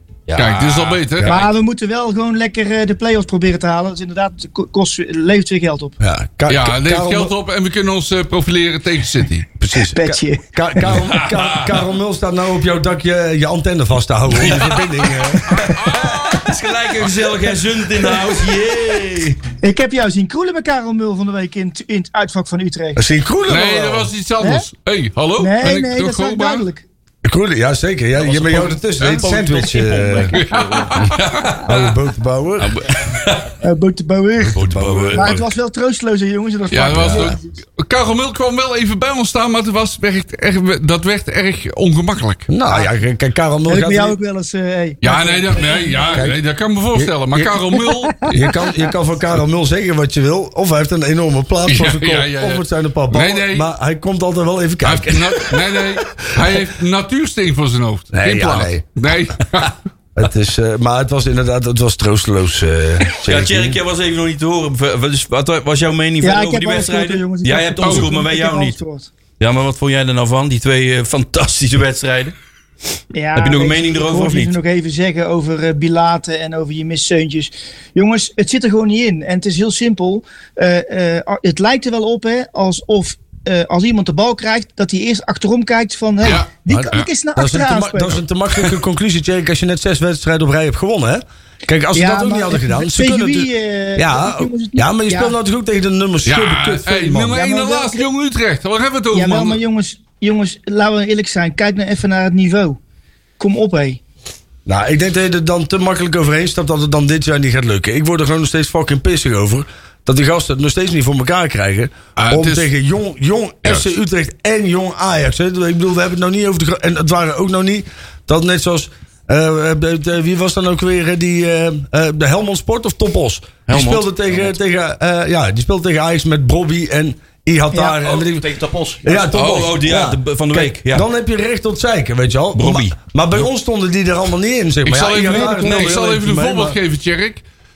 Kijk, dit is al beter. Maar we moeten wel gewoon lekker eh, de play-offs proberen te halen. Dus inderdaad, het ko- kost, levert weer geld op. Ja, Ka- Ja, Ka- het levert Karel- geld op en we kunnen ons eh, profileren tegen City. Precies. Petje. Ka- Karel, Ka- Karel Mul staat nou op jouw dak je, je antenne vast te houden. om de verbinding, eh. Het is gelijk een gezellig en zundend in de house. Jee. Ik heb jou zien kroelen met Karel Mul van de week in, het- in het uitvak van Utrecht. Misschien Kroelen wel. Nee, dat was iets anders. Hé, hey, hallo? Ben Nee, ik nee, nog dat is ook hoorbaar? duidelijk. Kroelen, ja zeker. Ja, je bent jou ertussen. een Een sandwich. eh oude boterbouwer. Eh boek de bouwer. Boterbouwer. Maar het was wel troosteloos, hè, jongens. Dat was Ja, dat was fucking- ook- Karel Mul kwam wel even bij ons staan, maar dat, was echt erg, dat werd erg ongemakkelijk. Nou ja, kijk, Karel Mul Heb ik gaat bij jou ook niet- wel eens... eh, hey. Ja, nee, dat, nee, ja, Kijk. nee, dat kan ik me voorstellen. Maar Je- Karel Mul... je kan, je kan van Karel Mul zeggen wat je wil. Of hij heeft een enorme plaat voor Ja, zijn kop. ja, ja, ja. Of het zijn een paar ballen. Nee, nee. Maar hij komt altijd wel even Hij kijken. heeft nat- nee, nee. Hij heeft natuursteen voor zijn hoofd. Nee, Geen ja, plaat. nee. nee. Het is, eh, maar het was inderdaad het was troosteloos. eh, Ja, zeker. Tjerk, jij was even nog niet te horen. V- v- dus Wat was jouw mening verder Ja, ik over heb die alles gehoord, hè, wedstrijden? jongens. Ik Jij heb- hebt ons gehoord, maar wij ik jou heb alles niet. gehoord. Ja, maar wat vond jij er nou van? Die twee eh, fantastische wedstrijden. Ja, Heb je nog een weet mening ik erover hoorde of niet? jullie nog even zeggen over eh Bilate en over je miszeuntjes. Jongens, het zit er gewoon niet in. En het is heel simpel. Eh, eh, het lijkt er wel op hè, alsof eh, als iemand de bal krijgt, dat hij eerst achterom kijkt van... Hey, Ja, die maar- kan ik eens naar Dat is, een te achteraan ma- dat is spelen. een te makkelijke conclusie, Tjerk, als je net zes wedstrijden op rij hebt gewonnen. Hè? Kijk, als ze dat ook maar niet hadden gedaan. Ze tegen kunnen wie, natuurlijk- eh, ja, kunnen ze het ja, niet- maar je speelt natuurlijk ook tegen de nummer ja, schubbe kut hey, Veeman. nummer Ja, 1 maar en wel- laatste Jong Utrecht. Waar hebben we het over, Jawel, man? maar jongens, jongens, laten we eerlijk zijn. Kijk nou even naar het niveau. Kom op, hé. Nou, ik denk dat je er dan te makkelijk overheen stapt dat het dan dit jaar niet gaat lukken. Ik word er gewoon nog steeds fucking pissig over. Dat die gasten het nog steeds niet voor elkaar krijgen. Ah, om het is- tegen jong, jong FC Juist. Utrecht en jong Ajax. Hè. Ik bedoel, we hebben het nou niet over de. gro- En het waren ook nog niet. Dat net zoals. eh, eh, eh, wie was dan ook weer eh, die. eh, eh, de Helmond Sport of Topos? Die Helmond. speelde tegen. tegen eh, ja, die speelde tegen Ajax met Bobby en Ihatar. en weet ik- Tegen Tapos. ja, toch Oh, wel. oh, die- ja, de- van de Kijk, week, ja. Dan heb je recht tot zeiken, weet je al. Robbie. Maar, maar bij ons stonden die er allemaal niet in, zeg maar. Ik Ja, zal even, iedereen kon nee, er ik zal heel even een mee, voorbeeld maar- geven, Tjerk.